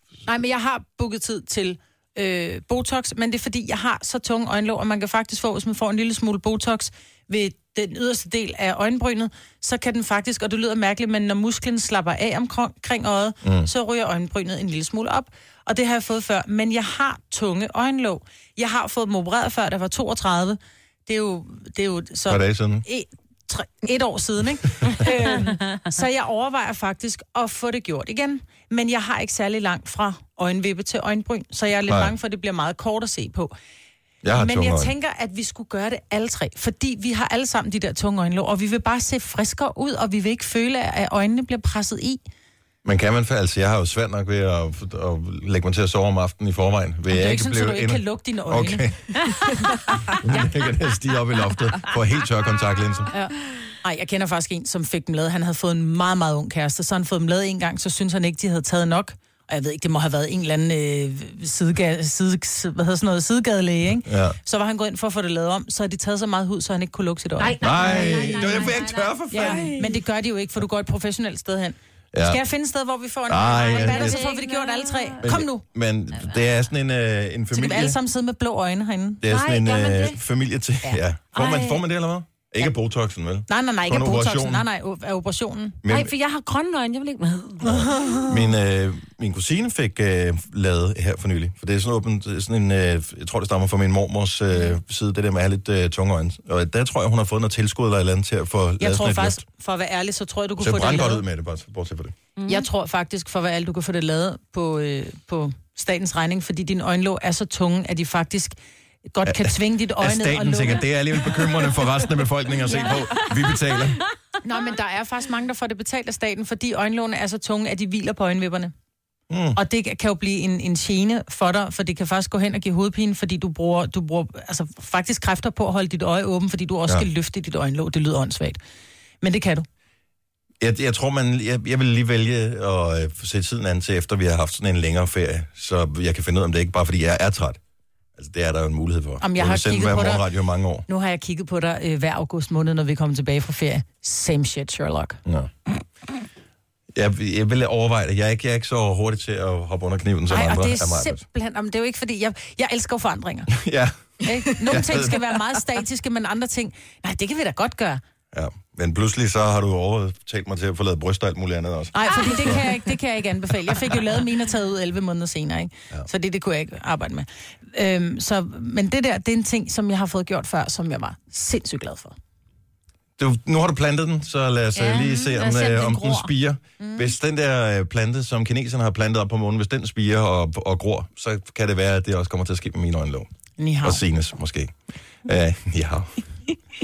Nej, men jeg har booket tid til øh, Botox, men det er fordi, jeg har så tunge øjenlåg, og man kan faktisk få, hvis man får en lille smule Botox ved den yderste del af øjenbrynet, så kan den faktisk, og det lyder mærkeligt, men når musklen slapper af omkring omkring øjet, mm. så ryger øjenbrynet en lille smule op. Og det har jeg fået før, men jeg har tunge øjenlåg. Jeg har fået dem opereret før, der var 32. Det er jo, det er jo så... E- Hvad er det sådan? et, tre, et år siden, ikke? øhm, så jeg overvejer faktisk at få det gjort igen. Men jeg har ikke særlig langt fra øjenvippe til øjenbryn, så jeg er lidt Nej. Nej. bange for, at det bliver meget kort at se på. Jeg har Men tunge jeg øjne. tænker, at vi skulle gøre det alle tre, fordi vi har alle sammen de der tunge øjenlåg, og vi vil bare se friskere ud, og vi vil ikke føle, at øjnene bliver presset i. Men kan man fa- altså, jeg har jo svært nok ved at, at lægge mig til at sove om aftenen i forvejen. Vil Det er jeg jo ikke sådan, at blive du ikke endnu- kan lukke dine øjne. Okay. jeg kan da stige op i loftet for helt tør kontaktlinser. Nej, jeg kender faktisk en, som fik dem lavet. Han havde fået en meget, meget ung kæreste. Så han fået dem lavet en gang, så synes han ikke, de havde taget nok. Og jeg ved ikke, det må have været en eller anden øh, sidega, side, side- hvad hedder sådan noget, sidegadelæge, ikke? Ja. Så var han gået ind for at få det lavet om, så havde de taget så meget hud, så han ikke kunne lukke sit øje. Nej, det var derfor, jeg ikke tør for Ja, fanden. men det gør de jo ikke, for du går et professionelt sted hen. Ja. Ja. Skal jeg finde et sted, hvor vi får en Nej, Ej, ja, batter, det- så får vi det gjort alle tre. Men- Kom nu. Men det er sådan en, øh, en Så kan vi familie... alle sammen sidde med blå øjne herinde. Det er sådan Nej, gør en man øh, det? familie til... Ja. ja. Får, man, får man det, eller hvad? Ikke ja. Botoxen, vel? Nej, nej, nej, ikke af Kun botoxen. operationen. Nej, nej, af operationen. Men Nej, for jeg har grønne øjne, jeg vil ikke med. min, øh, min kusine fik øh, lavet her for nylig. For det er sådan, åbent, sådan en... Øh, jeg tror, det stammer fra min mormors øh, side, det der med at have lidt øh, tunge øjne. Og der tror jeg, hun har fået noget tilskud eller et eller andet til at få lavet Jeg sådan tror et faktisk, løft. for at være ærlig, så tror jeg, du kunne Så få jeg det brændte godt lavet. ud med det, bare bortset fra det. Mm. Mhm. Jeg tror faktisk, for hvad alt du kan få det lavet på, øh, på statens regning, fordi dine øjenlåg er så tunge, at de faktisk godt kan tvinge dit øje At ned og staten lukke. tænker, det er alligevel bekymrende for resten af befolkningen at se på. Vi betaler. Nå, men der er faktisk mange, der får det betalt af staten, fordi øjenlågene er så tunge, at de hviler på øjenvipperne. Mm. Og det kan jo blive en, en gene for dig, for det kan faktisk gå hen og give hovedpine, fordi du bruger, du bruger altså, faktisk kræfter på at holde dit øje åbent, fordi du også Ja. ja. skal løfte dit øjenlåg. Det lyder åndssvagt. Men det kan du. Jeg, jeg tror, man, jeg, jeg vil lige vælge at øh, sætte tiden an til, efter vi har haft sådan en længere ferie, så jeg kan finde ud af, om det ikke bare fordi, jeg er træt. Altså, det er der jo en mulighed for. Jamen, jeg har sendt kigget hver på dig. morgenradio i mange år. Nu har jeg kigget på dig øh, hver august måned, når vi kommer tilbage fra ferie. Same shit, Sherlock. Nå. Jeg, jeg vil overveje det. Jeg er, ikke, jeg er ikke så hurtig til at hoppe under kniven, som Nej, andre og det af er mig. simpelthen... Jamen, det er jo ikke, fordi... Jeg, jeg elsker jo forandringer. Ja, Ikke? Nogle ting skal være meget statiske, men andre ting... Nej, det kan vi da godt gøre. ja. Men pludselig så har du overtalt mig til at få lavet bryst og alt muligt andet også. Nej, fordi det kan, jeg ikke, det kan jeg ikke anbefale. Jeg fik jo lavet mine og taget ud 11 måneder senere, ikke? Ja. Så det, det kunne jeg ikke arbejde med. Øhm, så, men det der, det er en ting, som jeg har fået gjort før, som jeg var sindssygt glad for. Du, nu har du plantet den, så lad os ja, Ja, lige se, lad om, os se, om øh, den om den gror. spiger. Mm. Hvis den der øh, plante, som kineserne har plantet op på månen, hvis den spiger og, og gror, så kan det være, at det også kommer til at ske med mine øjenlåg. Ni hao. Og Sines, måske. Uh, ja.